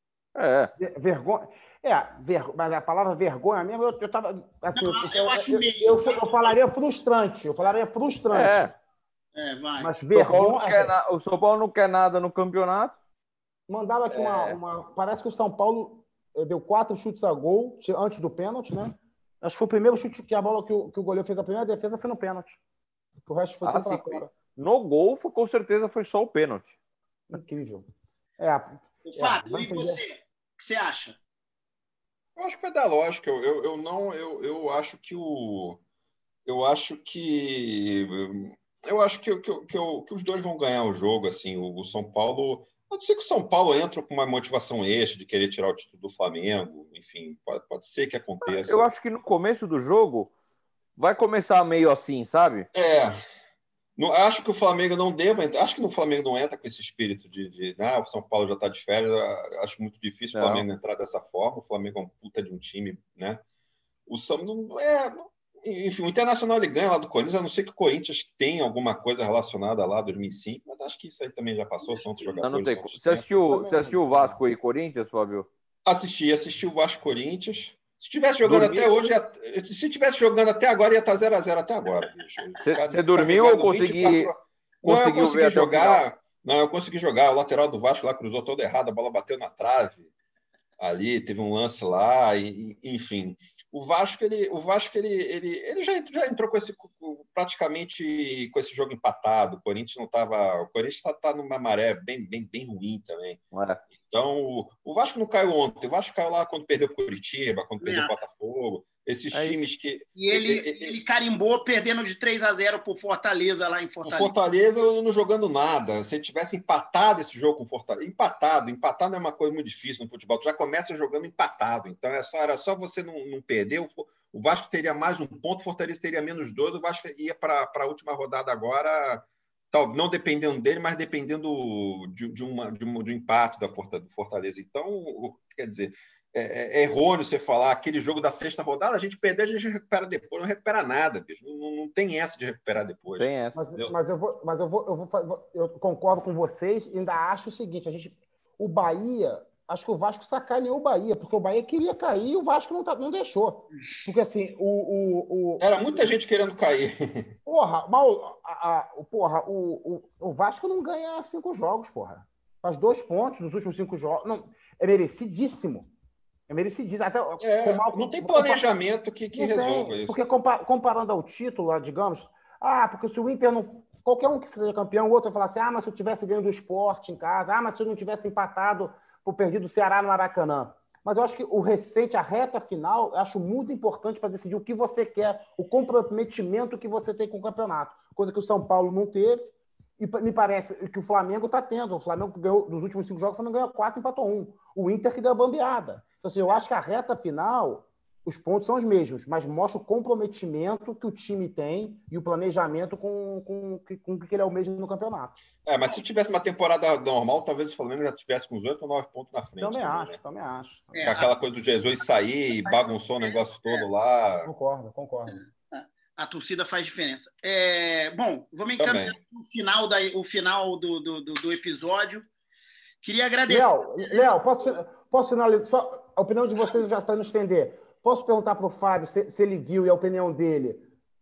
É. Vergonha. É, ver, mas a palavra vergonha mesmo, eu, eu tava. Assim, não, eu, eu, eu, eu, falaria frustrante. Eu falaria frustrante. É. É, vai. Mas vergonha. O São Paulo não quer nada no campeonato. Mandava aqui é. uma, uma. Parece que o São Paulo deu quatro chutes a gol antes do pênalti, né? Acho que foi o primeiro chute que a bola que o, que o goleiro fez a primeira defesa foi no pênalti. O resto foi ah, tudo fora. No gol, foi, com certeza, foi só o pênalti. Incrível. É, o Fábio, é, e você? O que você acha? Eu acho que vai dar lógica. Eu, eu, eu não, eu, eu acho que o. Eu acho que. Eu acho que, que, que, que os dois vão ganhar o jogo. Assim, o, o São Paulo Pode ser que o São Paulo entre com uma motivação extra de querer tirar o título do Flamengo. Enfim, pode, pode ser que aconteça. Eu acho que no começo do jogo vai começar meio assim, sabe? É. Não, acho que o Flamengo não deva. Acho que no Flamengo não entra com esse espírito de, de ah, o São Paulo já está de férias. Acho muito difícil não. o Flamengo entrar dessa forma. O Flamengo é um puta de um time, né? O São não é enfim, o Internacional ele ganha lá do Corinthians, a não ser que o Corinthians tenha alguma coisa relacionada lá 2005, mas acho que isso aí também já passou, são outros jogadores. Não, não tem. Você assistiu, você assistiu o Vasco e Corinthians, Fábio? Assisti, assisti o Vasco Corinthians. Se estivesse jogando dormiu? até hoje, se estivesse jogando até agora, ia estar 0x0 até agora. Você dormiu ou consegui, não, eu consegui jogar. Não, eu consegui jogar. O lateral do Vasco lá cruzou todo errado, a bola bateu na trave. Ali teve um lance lá, e, enfim o Vasco ele, o Vasco ele, ele, ele já, já entrou com esse praticamente com esse jogo empatado. O Corinthians não estava, o Corinthians está tá numa maré bem, bem, bem ruim também. É. Então o Vasco não caiu ontem. O Vasco caiu lá quando perdeu o Curitiba, quando perdeu o Botafogo. Esses Aí, times que. E ele, ele, ele, carimbou perdendo de 3 a 0 para o Fortaleza lá em Fortaleza. O Fortaleza não jogando nada. Se tivesse empatado esse jogo com o Fortaleza. Empatado, empatar não é uma coisa muito difícil no futebol. Tu já começa jogando empatado. Então é só, era só você não, não perder. O Vasco teria mais um ponto, o Fortaleza teria menos dois. O Vasco ia para a última rodada agora, não dependendo dele, mas dependendo de, de, uma, de, um, de um empate da Fortaleza. Então, quer dizer, é, é, é, errôneo você falar aquele jogo da sexta rodada, a gente perder, a gente recupera depois, não recupera nada, bicho. Não, não tem essa de recuperar depois. Tem essa. Mas, mas, eu vou, mas eu vou, eu vou, eu concordo com vocês, ainda acho o seguinte: a gente, o Bahia, acho que o Vasco sacaneou o Bahia, porque o Bahia queria cair e o Vasco não, tá, não deixou. Porque assim, o, o, o Era muita gente querendo cair. Porra, mal, a, a, porra, o, o, o Vasco não ganha cinco jogos, porra. Faz dois pontos nos últimos cinco jogos. Não, é merecidíssimo. É merecidíssimo. Até, é, não tem planejamento que, que resolva isso. Porque comparando ao título, digamos, ah, porque se o Inter não. Qualquer um que seja campeão, o outro vai falar assim: ah, mas se eu tivesse ganho do esporte em casa, ah, mas se eu não tivesse empatado por perdido o Ceará no Maracanã. Mas eu acho que o recente, a reta final, eu acho muito importante para decidir o que você quer, o comprometimento que você tem com o campeonato. Coisa que o São Paulo não teve, e me parece que o Flamengo está tendo. O Flamengo ganhou, dos últimos cinco jogos, o Flamengo ganhou quatro, empatou um. O Inter que deu a bambeada. Então, assim, eu acho que a reta final, os pontos são os mesmos, mas mostra o comprometimento que o time tem e o planejamento com, com, com, com que ele é o mesmo no campeonato. É, mas se tivesse uma temporada normal, talvez o Flamengo já tivesse com os oito ou nove pontos na frente. Também acho, né? também acho. É, aquela coisa do Jesus sair e bagunçou o negócio todo lá. Concordo, concordo. A torcida faz diferença. É, bom, vamos encaminhar o final, da, o final do, do, do episódio. Queria agradecer. Léo, Léo posso, Posso finalizar? Só a opinião de vocês já está nos estender. Posso perguntar para o Fábio se, se, ele viu e a opinião dele